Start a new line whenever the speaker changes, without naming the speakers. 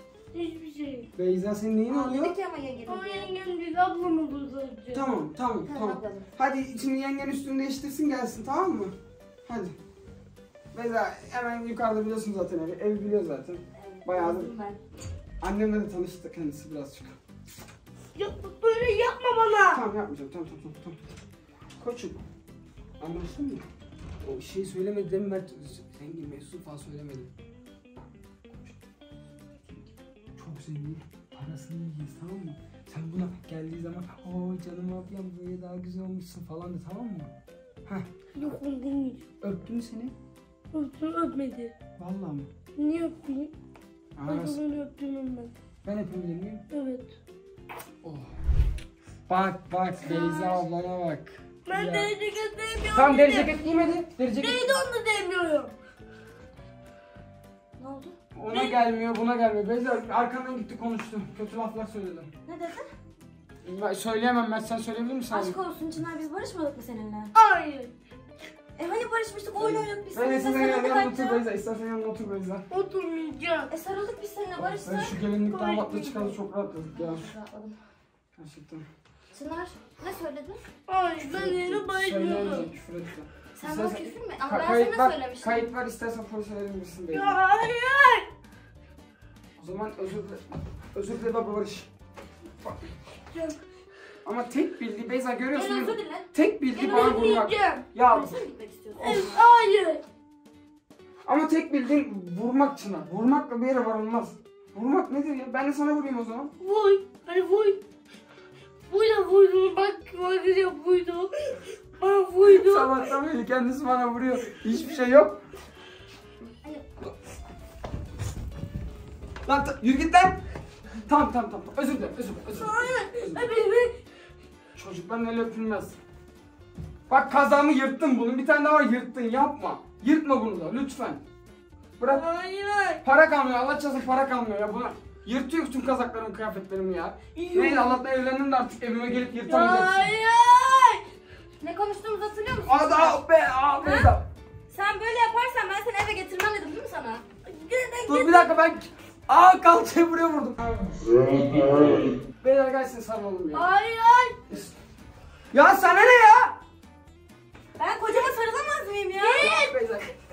Hiçbir şey.
Beyza senin neyin
Aa,
oluyor?
dedik ya ama yengenin
Ama
diye.
yengem değil ablam olur sadece.
Tamam tamam
Tamam.
Hadi şimdi yengen üstünü değiştirsin gelsin tamam mı? Hadi. Beyza hemen yukarıda biliyorsun zaten evi. Evi biliyor zaten.
Evet,
Bayağıdır.
Ben.
Annemle de tanıştı kendisi birazcık.
Ya böyle yapma bana.
Tamam yapmayacağım tamam tamam tamam. Koçum. Anlaştın mı? O şey söylemedi değil mi Mert? Zengin Mesut falan söylemedi. Çok zengin. Parasını yiyeceğiz tamam mı? Sen buna geldiği zaman o canım ablam böyle daha güzel olmuşsun falan de tamam mı?
Yok onu demeyeceğim.
Öptü mü seni?
Öptüm öpmedi.
Vallahi mı?
Niye?
Aa,
Hadi ben öptüm ben.
ben öpebilir miyim?
Evet.
Oh. Bak bak Beyza ablana bak.
Ben
Ya.
deri ceket demiyorum.
Tam deri ceket giymedi. Deri ceket.
Neydi onu da demiyorum.
Ne oldu?
Ona gelmiyor, buna gelmiyor. Beyza arkandan gitti konuştu. Kötü laflar söyledi.
Ne dedin?
Ben söyleyemem ben. Sen söyleyebilir misin abi?
Aşk olsun Çınar biz barışmadık mı seninle?
Hayır.
E hani barışmıştık oyun oynadık biz
Ben
seninle
yanına
sarıldık
yanına otur
hatta.
Beyza. İstersen yanına otur Beyza.
Oturmayacağım.
E sarıldık biz seninle
Ben
barıştık.
şu gelinlik damatla çıkalı çok rahatladık ya.
Rahatladım.
Gerçekten.
Çınar ne söyledin?
Hayır ben yeni bayılıyorum.
Söyleyemeyeceğim küfür etti.
Sen bana
İstersen-
küfür mü? Ama
Ka-
ben
kayıt
sana
var,
söylemiştim.
kayıt var istersen polise verebilirsin Beyza.
Ya hayır.
O zaman özür dilerim. Özür dile baba barış. Bak.
Canım.
Ama tek bildiği Beyza görüyorsun değil mi? Tek bildiği
Gel
bana vurmak. Ya
Polise mi gitmek istiyorsun?
Evet, Hayır.
ama tek bildiğin vurmak Çınar. Vurmakla bir yere varılmaz. Vurmak nedir ya? Ben de sana vurayım o zaman.
Vuy. Hadi vuy. Vuy da vuydu. Bak ya vuydu. Bana vuydu.
Sabahtan beri kendisi bana vuruyor. Hiçbir şey yok.
Hayır.
Lan ta- yürü git lan. Tamam tamam tamam. Özür dilerim özür dilerim. Özür dilerim.
Hayır.
Özür dilerim.
Hadi beni.
Çocukların eli öpülmez. Bak kazağımı yırttın bunu. Bir tane daha yırttın. Yapma. Yırtma bunu da lütfen. Bırak.
Hayır.
Para kalmıyor. Allah çarpsın para kalmıyor ya. Buna yırtıyor tüm kazaklarımı, kıyafetlerimi ya. Neyse Allah'tan evlendim de artık evime gelip yırtamayacaksın.
Hayır.
Ne konuştuğumuzu hatırlıyor musun?
Aa da be aa be.
Sen böyle yaparsan ben seni eve getirmem dedim değil mi sana?
Dur bir dakika ben Aa kalçayı buraya vurdum. Beyler gelsin sarılalım ya.
Hayır.
Ya sana ne ya?
Ben kocama sarılamaz mıyım ya?
Beyler.